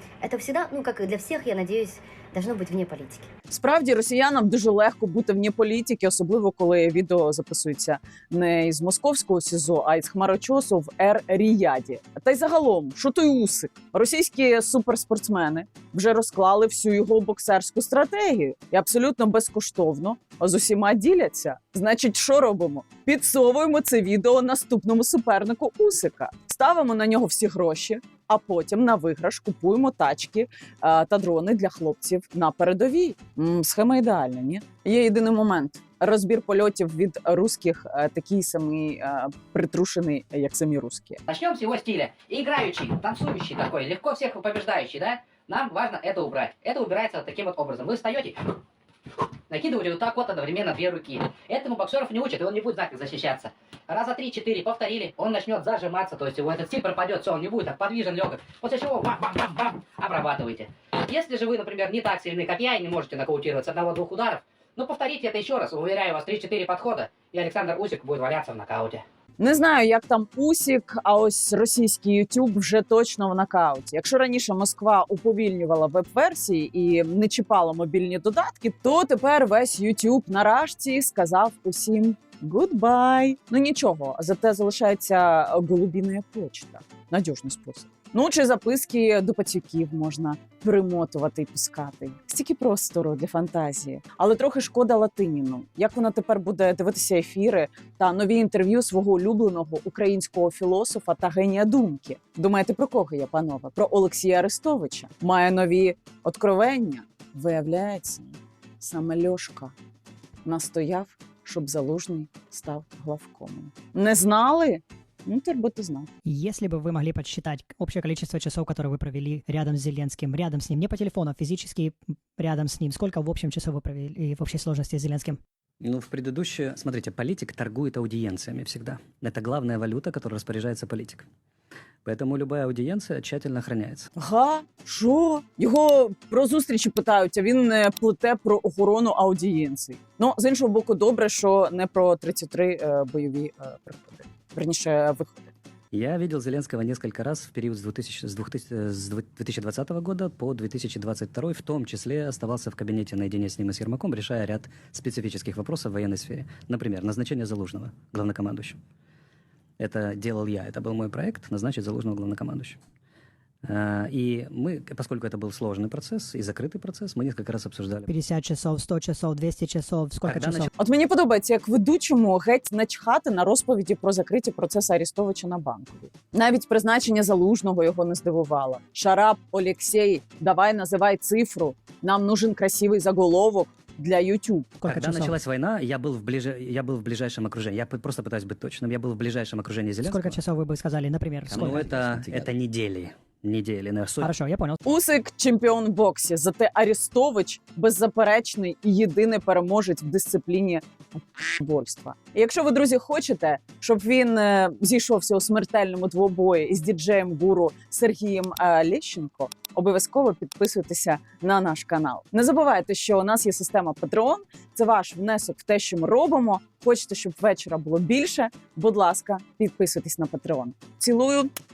Это всегда, ну, как и для всех, я надеюсь, должно быть вне политики. Справді росіянам дуже легко бути вне політики, особливо коли відео записується не із московського СІЗО, а із хмарочосу в Ер Ріяді. Та й загалом, що той усик? Російські суперспортсмени вже розклали всю його боксерську стратегію і абсолютно безкоштовно з усіма діляться. Значить, що робимо? Підсовуємо це відео наступному супернику Усика, ставимо на нього всі гроші а потім на виграш купуємо тачки е, та дрони для хлопців на передовій. Схема ідеальна, ні? Є єдиний момент. Розбір польотів від русських е, такий самий е, притрушений, як самі русські. Почнемо з його стиля. Іграючий, танцюючий такой, легко всіх побіждаючий, да? Нам важно это убрать. Это убирается таким вот образом. Вы встаете, накидываете вот так вот одновременно две руки. Этому боксеров не учат, и он не будет знать, как защищаться раза три-четыре повторили, он начнет зажиматься, то есть его этот стиль пропадет, все, он не будет так подвижен, легок. После чего бам-бам-бам-бам обрабатываете. Если же вы, например, не так сильны, как я, и не можете нокаутировать с одного-двух ударов, ну повторите это еще раз, уверяю вас, 3-4 подхода, и Александр Усик будет валяться в нокауте. Не знаю, як там Усік, а ось російський YouTube вже точно в нокауті. Якщо раніше Москва уповільнювала веб-версії і не чіпала мобільні додатки, то тепер весь YouTube нарешті сказав усім гудбай. Ну нічого, зате залишається голубіна почта. Надіжний спосіб. Ну чи записки до пацюків можна перемотувати і пускати. Стільки простору для фантазії, але трохи шкода Латиніну. Як вона тепер буде дивитися ефіри та нові інтерв'ю свого улюбленого українського філософа та генія думки? Думаєте, про кого я, панове? Про Олексія Арестовича має нові откровення. Виявляється, саме Льошка настояв, щоб залужний став главкомом. Не знали? Ну, тепер будете знати. Если бы вы могли подсчитать общее количество часов, которые вы провели рядом с Зеленским, рядом с ним, не по телефону, а физически рядом с ним, сколько в общем часов вы провели в общей сложности с Зеленским? Ну, в предыдущее... Смотрите, политик торгует аудиенциями всегда. Это главная валюта, которой распоряжается политик. Поэтому любая аудиенция тщательно охраняется. Га, що? Його про зустрічі питають, а він не плете про охорону аудієнцій. Ну, з іншого боку, добре, що не про 33 е, бойові е, приходи. Верніше, виходи. Я видел Зеленского несколько раз в период с, 2000, с, 2000, с 2020 года по 2022, в том числе оставался в кабинете наедине с ним и с Ермаком, решая ряд специфических вопросов в военной сфере. Например, назначение Залужного главнокомандующим. Это делал я, это был мой проект, назначить заложенного главнокомандующего. Э, и мы, поскольку это был сложный процесс и закритий процес, ми несколько раз обсуждали 50 часов, 100 часов, 200 часов, сколько Когда часов? От мені подобається, як ведучому геть начхати на розповіді про закриті процеси Арістовича на банкові. Навіть призначення залужного його не здивувало. Шарап Олексій, давай називай цифру. Нам нужен красивий заголовок для YouTube. Сколько Когда часов? началась война, я был, в ближе... я был в ближайшем окружении. Я просто пытаюсь быть точным. Я был в ближайшем окружении Зеленского. Сколько часов вы бы сказали, например? Ну, сколько? Ну, это, это недели. Недели, наверное, сотни. Хорошо, я понял. Усик чемпіон в боксі. Зате Арістович беззаперечний і єдиний переможець в дисципліні вольства. І якщо ви, друзі, хочете, щоб він е, зійшовся у смертельному двобої із діджеєм гуру Сергієм е, Лещенко, обов'язково підписуйтеся на наш канал. Не забувайте, що у нас є система Patreon. Це ваш внесок в те, що ми робимо. Хочете, щоб вечора було більше? Будь ласка, підписуйтесь на Patreon. Цілую,